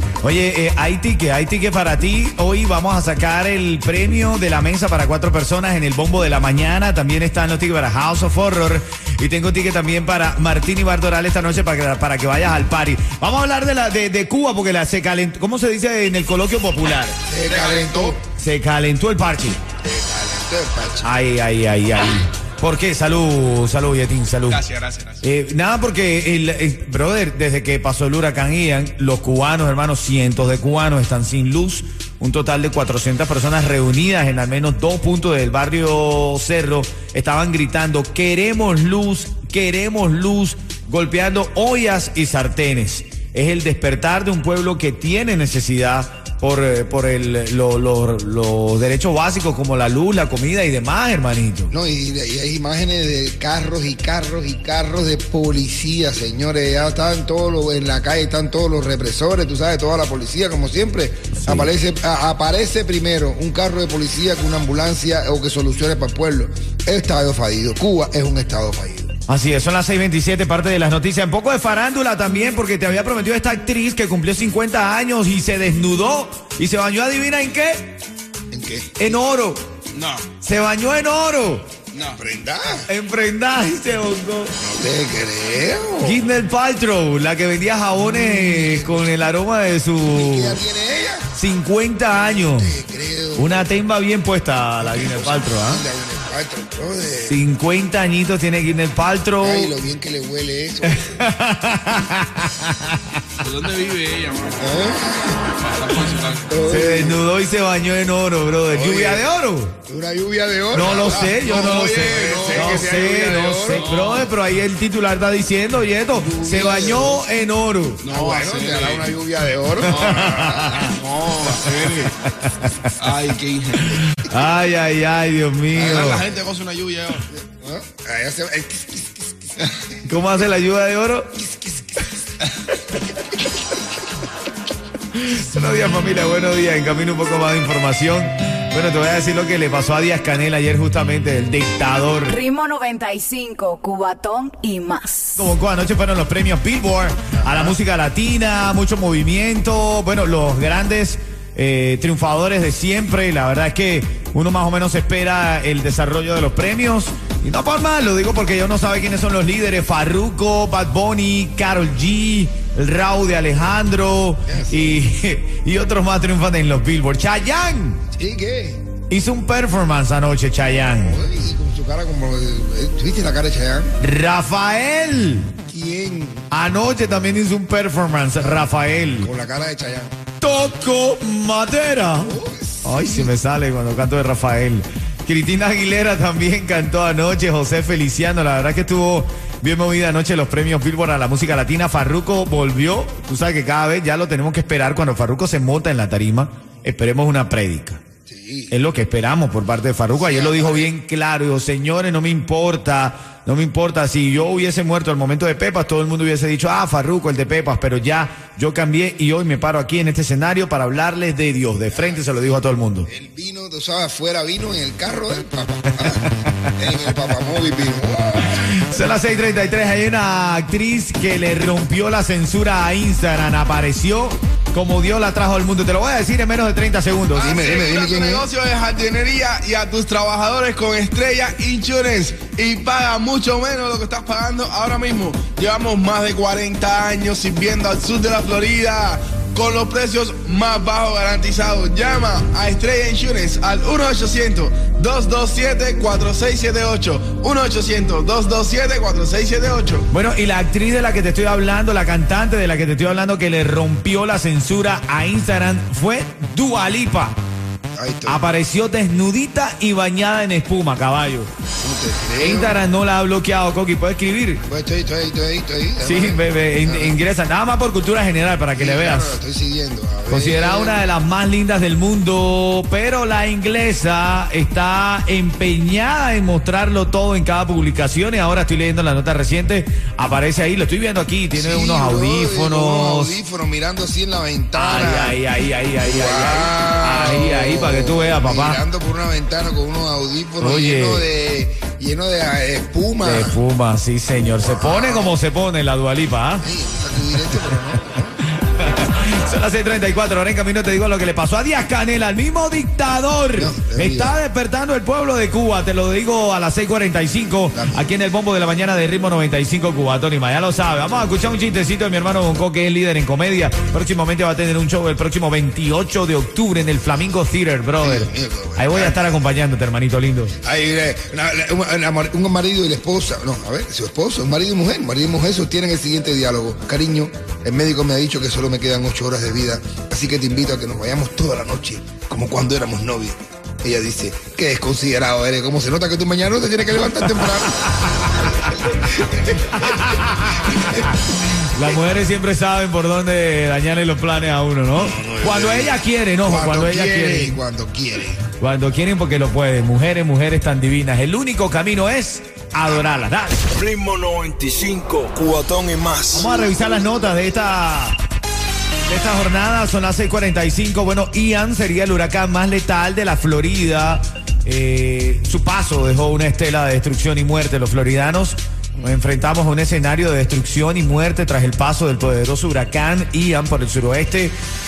Oye, eh, hay ticket, hay ticket para ti. Hoy vamos a sacar el premio de la mesa para cuatro personas en el bombo de la mañana. También están los tickets para House of Horror. Y tengo ticket también para Martín y Bardoral esta noche para que, para que vayas al party. Vamos a hablar de, la, de, de Cuba porque la, se calentó. ¿Cómo se dice en el coloquio popular? Se calentó. Se calentó el party. Se calentó el parche. Ay, ay, ay, ay. ¿Por qué? Salud, salud, Yetín, salud. Gracias, gracias, gracias. Eh, nada, porque, el, el- brother, desde que pasó el huracán Ian, los cubanos, hermanos, cientos de cubanos están sin luz. Un total de 400 personas reunidas en al menos dos puntos del barrio Cerro estaban gritando, queremos luz, queremos luz, golpeando ollas y sartenes. Es el despertar de un pueblo que tiene necesidad por, eh, por el, lo- lo- los derechos básicos como la luz, la comida y demás, hermanito. No, y, y hay imágenes de carros y carros y carros de policía, señores. Ya están todos los, en la calle, están todos los represores, tú sabes, toda la policía, como siempre. Aparece, a- aparece primero un carro de policía con una ambulancia o que solucione para el pueblo. Estado fallido. Cuba es un estado fallido. Así es, son las 6.27, parte de las noticias. Un poco de farándula también, porque te había prometido esta actriz que cumplió 50 años y se desnudó y se bañó, adivina en qué? ¿En qué? En oro. No, Se bañó en oro. no. Prenda. En prendaje y se hongó. No te creo. Gwyneth Paltrow, la que vendía jabones con el aroma de ¿Qué su edad tiene ella? 50 años. Te creo. Una temba bien puesta la Gwyneth Paltrow, ¿ah? Paltrow, brother. 50 añitos tiene Gwyneth Paltrow. Ay, lo bien que le huele eso. ¿De dónde vive ella? ¿Eh? Casa. Se desnudó y se bañó en oro, brother. Oye. ¿Lluvia de oro? Una lluvia de oro. No lo sé, yo no, lo Oye, sé. no No sé no sé. Brother, pero ahí el titular está diciendo, oye, esto, se bañó en oro. Ah, bueno, te hará una lluvia de oro. No, hacer- Ay, qué ingenio. Ay, ay, ay, Dios mío. La gente goza una lluvia quis, quis. ¿Cómo hace la lluvia de oro? Buenos días familia, buenos días. En camino un poco más de información. Bueno, te voy a decir lo que le pasó a Díaz Canel ayer justamente, el dictador. Ritmo 95, cubatón y más. Como que anoche fueron los premios Billboard a la música latina, mucho movimiento, bueno, los grandes eh, triunfadores de siempre. La verdad es que uno más o menos espera el desarrollo de los premios. Y no por mal, lo digo porque ya uno sabe quiénes son los líderes. Farruko, Bad Bunny, Carol G, el Raúl de Alejandro y, y otros más triunfan en los Billboard. Chayanne ¿Y qué? hizo un performance anoche, Chayanne. Con su cara como... eh, ¿Viste la cara de Chayanne? Rafael. Anoche también hizo un performance, Rafael. Con la cara de Chayanne. Toco madera. Ay, se me sale cuando canto de Rafael. Cristina Aguilera también cantó anoche, José Feliciano, la verdad que estuvo bien movida anoche los premios Billboard a la música latina. Farruco volvió, tú sabes que cada vez ya lo tenemos que esperar cuando Farruco se monta en la tarima esperemos una prédica. Sí. Es lo que esperamos por parte de Farruko. Ayer lo dijo bien claro. Dijo, señores, no me importa, no me importa. Si yo hubiese muerto al momento de Pepas, todo el mundo hubiese dicho, ah, Farruko, el de Pepas. Pero ya yo cambié y hoy me paro aquí en este escenario para hablarles de Dios. De frente se lo dijo a todo el mundo. El vino, tú sabes, afuera vino en el carro del papá. En el papamóvil vino. Son las 6:33. Hay una actriz que le rompió la censura a Instagram. Apareció como Dios la trajo al mundo. Te lo voy a decir en menos de 30 segundos. Dime, dime, dime quién tu es. negocio de jardinería y a tus trabajadores con Estrella Insurance y paga mucho menos de lo que estás pagando ahora mismo. Llevamos más de 40 años sirviendo al sur de la Florida con los precios más bajos garantizados. Llama a Estrella Insurance al 1-800-227-4678. 1-800-227-4678. Bueno, y la actriz de la que te estoy hablando, la cantante de la que te estoy hablando que le rompió la censura a Instagram fue Dua Lipa. Ahí estoy. Apareció desnudita y bañada en espuma, caballo. No te. Instagram no la ha bloqueado, Coqui. ¿Puedes escribir? Pues estoy, estoy, estoy, estoy. Sí, bebé, ingresa. Nada más por cultura general para que Sí, le claro, veas. la estoy siguiendo. Considerada una de las más lindas del mundo, pero la inglesa está empeñada en mostrarlo todo en cada publicación y ahora estoy leyendo la nota reciente, aparece ahí, lo estoy viendo aquí, tiene Sí, unos audífonos. Unos audífonos mirando así en la ventana. Ay, ay, ay, ay, ay, ay, Wow. ay, ahí, ahí, para que tú veas, papá. Mirando por una ventana con unos audífonos Oye. llenos de, lleno de eh, espuma. De espuma, sí señor, se pone como se pone la dualipa, ¿ah? Escribir esto, pero no. Son las 6:34. Ahora en camino te digo lo que le pasó a Díaz Canel, al mismo dictador. No, Está despertando el pueblo de Cuba. Te lo digo a las 6:45. Dame. Aquí en el bombo de la mañana de ritmo 95 Cuba. Tony Ya lo sabe. Vamos a escuchar un chistecito de mi hermano Bonco, que es líder en comedia. Próximamente va a tener un show el próximo 28 de octubre en el Flamingo Theater, brother. Mío. Ahí voy a estar acompañándote, hermanito lindo. Ahí, una- una- un marido y la esposa, no, a ver, su esposo, un marido y mujer, marido y mujer sostienen el siguiente diálogo. Cariño, el médico me ha dicho que solo me quedan ocho horas de vida, así que te invito a que nos vayamos toda la noche, como cuando éramos novios. Ella dice, qué desconsiderado eres, como se nota que tú mañana no te tienes que levantar temprano. Las mujeres siempre saben por dónde dañarle los planes a uno, ¿no? cuando ella quiere, no, cuando, ella quiere. y cuando quiere. Cuando quieren porque lo pueden. Mujeres, mujeres tan divinas. El único camino es adorarlas. Dale. Ritmo 95, cuatón y más. Vamos a revisar las notas de esta, esta jornada. Son las 6:45. Bueno, Ian sería el huracán más letal de la Florida. Eh, su paso dejó una estela de destrucción y muerte. Los floridanos nos enfrentamos a un escenario de destrucción y muerte tras el paso del poderoso huracán Ian por el suroeste